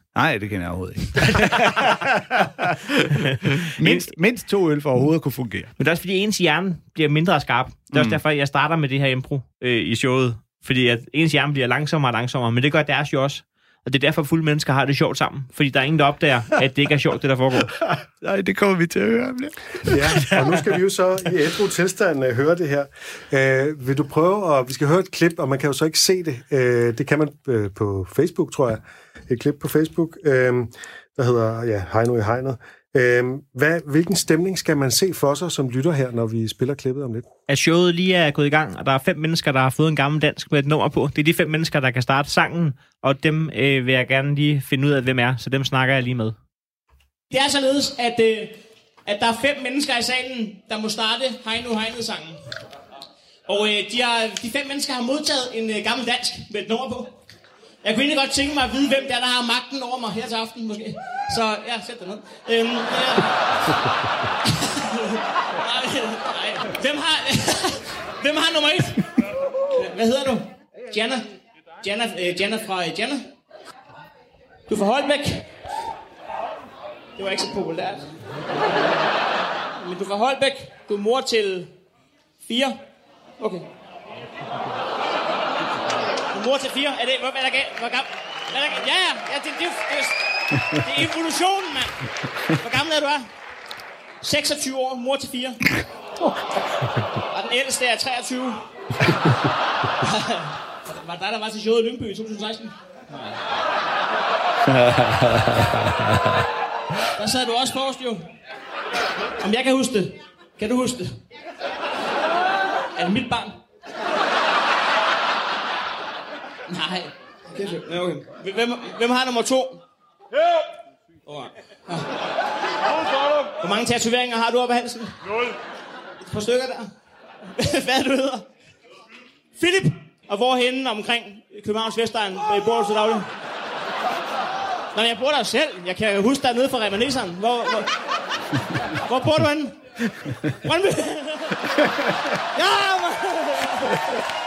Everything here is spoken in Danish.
Nej, det kan jeg overhovedet ikke. mindst, mindst to øl for overhovedet at kunne fungere. Men det er også fordi, ens hjerne bliver mindre skarp. Det er mm. også derfor, jeg starter med det her impro øh, i showet. Fordi at ens hjerne bliver langsommere og langsommere, men det gør deres jo også. Og det er derfor, fulde mennesker har det sjovt sammen. Fordi der er ingen, der opdager, at det ikke er sjovt, det der foregår. Nej, det kommer vi til at høre om lidt. Ja, og nu skal vi jo så i ædru tilstand uh, høre det her. Uh, vil du prøve, og vi skal høre et klip, og man kan jo så ikke se det. Uh, det kan man uh, på Facebook, tror jeg. Et klip på Facebook, uh, der hedder ja, Heino i hegnet. Uh, hvad, hvilken stemning skal man se for sig som lytter her, når vi spiller klippet om lidt? At showet lige er gået i gang, og der er fem mennesker, der har fået en gammel dansk med et nummer på. Det er de fem mennesker, der kan starte sangen, og dem øh, vil jeg gerne lige finde ud af, hvem er. Så dem snakker jeg lige med. Det er således, at, øh, at der er fem mennesker i salen, der må starte Heino Heinet-sangen. Og øh, de, har, de fem mennesker har modtaget en øh, gammel dansk med et nummer på. Jeg kunne egentlig godt tænke mig at vide, hvem der, der har magten over mig her til aften, måske. Så ja, sæt dig ned. Øhm, ja. Hvem har, hvem har nummer et? Hvad hedder du? Janna. Janna, øh, Janna fra øh, Janna. Du er fra Holbæk. Det var ikke så populært. Men du er fra Holbæk. Du er mor til fire. Okay. Mor til fire. Er det, hvad, er der galt? Hvor gammel? Er der galt? Ja, ja. ja det, det, det, det, det er evolutionen, mand. Hvor gammel er du er? 26 år, mor til fire. Og den ældste er 23. var det dig, der var til showet i Lyngby i 2016? Der sad du også forrest jo. Om jeg kan huske det. Kan du huske det? Er det mit barn? Nej. Okay, så- ja, okay. Hvem, hvem har nummer to? Ja. Hvor mange tatoveringer har du oppe af halsen? Nul. Et par stykker der. Hvad er du hedder? Philip. Og hvorhenne omkring Københavns Vestegn bor du til daglig? Nå, jeg bor der selv. Jeg kan huske dig nede fra Remaneseren. Hvor, hvor, hvor bor du henne? Brøndby. ja, man.